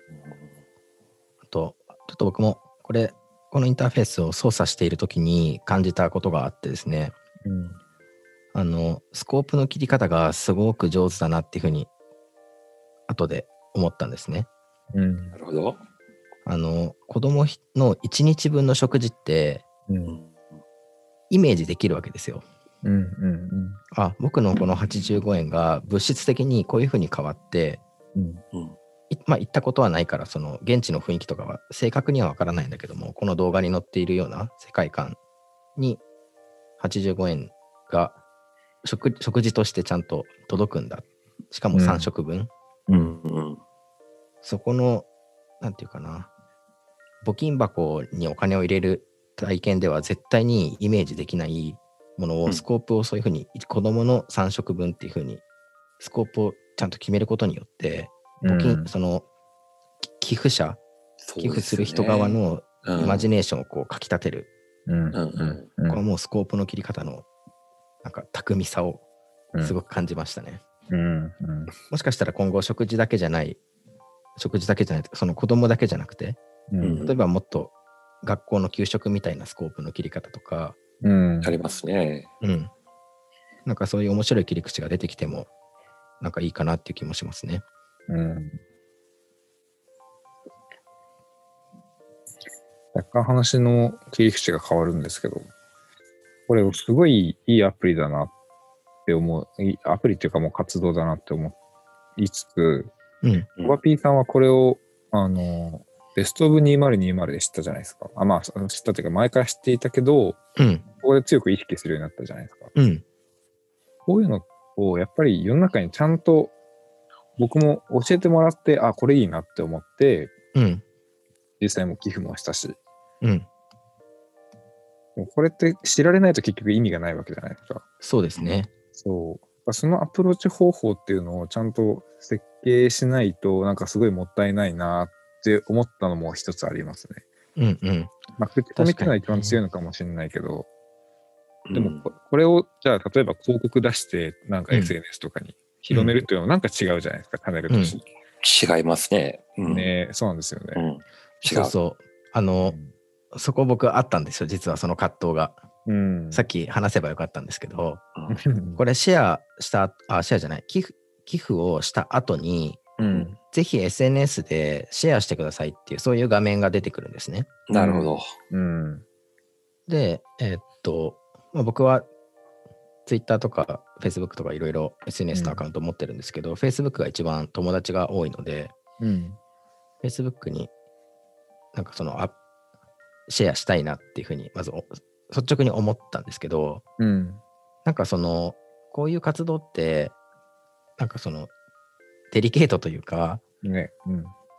あと、ちょっと僕も、これ、このインターフェースを操作しているときに感じたことがあってですね、に。うん。あの、スコープの切り方がすごく上手だなっていうふうに、後で思ったんですね。うんなるほど。あの、子供の1日分の食事って、う。うんんイメージできるわけですよ。うんうんあ僕のこの85円が物質的にこういうふうに変わってうんうんいまあ行ったことはないからその現地の雰囲気とかは正確にはわからないんだけどもこの動画に載っているような世界観に85円が食食事としてちゃんと届くんだしかもうん3食分、ううんうんんうんそこのなんていうかな募金箱にお金を入れる体験では絶対にイメージできないものを、うんスコープをそういうふうに子供の3食分っていうふうにスコープをちゃんと決めることによってうん募金、そのき寄付者寄付する人側のイマジネネーションをこうかきたてる、うんうんうんうんこれはもうスコープの切り方のなんか巧みさをすごく感じましたね、うんうんもしかしたら今後食事だけじゃない食事だけじゃないその子供だけじゃなくてうん例えばもっと学校の給食みたいなスコープの切り方とか、うんありますね。うん、なんかそういう面白い切り口が出てきてもなんかいいかなっていう気もしますね。うん若干話の切り口が変わるんですけど、これすごいいいアプリだなって思う、いいアプリっていうかもう活動だなって思いつつ、うん、うんコバピーさんはこれを、あの、ベストオブ2020で知ったじゃないですか。あまあ、その知ったというか前から知っていたけど、うん、ここで強く意識するようになったじゃないですか。うん、こういうのをやっぱり世の中にちゃんと僕も教えてもらって、あ、これいいなって思って、うん、実際も寄付もしたし、でうん、もこれって知られないと結局意味がないわけじゃないですか。そうですね。そう。そのアプローチ方法っていうのをちゃんと設計しないと、なんかすごいもったいないなって思ったのも一つありますね。うん、うん、まあ、口コミっていうのは一番強いのかもしれないけど、うんでもここれを、じゃあ例えば広告出して、なんかうん SNS とかに広めるっていうのもなんか違うじゃないですか、チャンネルとして。違いますね。うんねそうなんですようね。ん違そうう。そう。あの、そこ僕あったんですよ、実はその葛藤が。うん。さっき話せばよかったんですけど、うんこれシェアした、あ、シェアじゃない、寄付寄付をした後に、うん。ぜひ SNS でシェアしてくださいっていう、そういう画面が出てくるんですね。なるほど。うん。で、えーっと、まあ、僕は Twitter とか Facebook とかいろいろ SNS のアカウント持ってるんですけど、Facebook が一番友達が多いので、うん。 Facebook になんかそのあシェアしたいなっていうふうに、まずお率直に思ったんですけど、うん。なんかその、こういう活動って、なんかその、デリケートというか、ね。うん。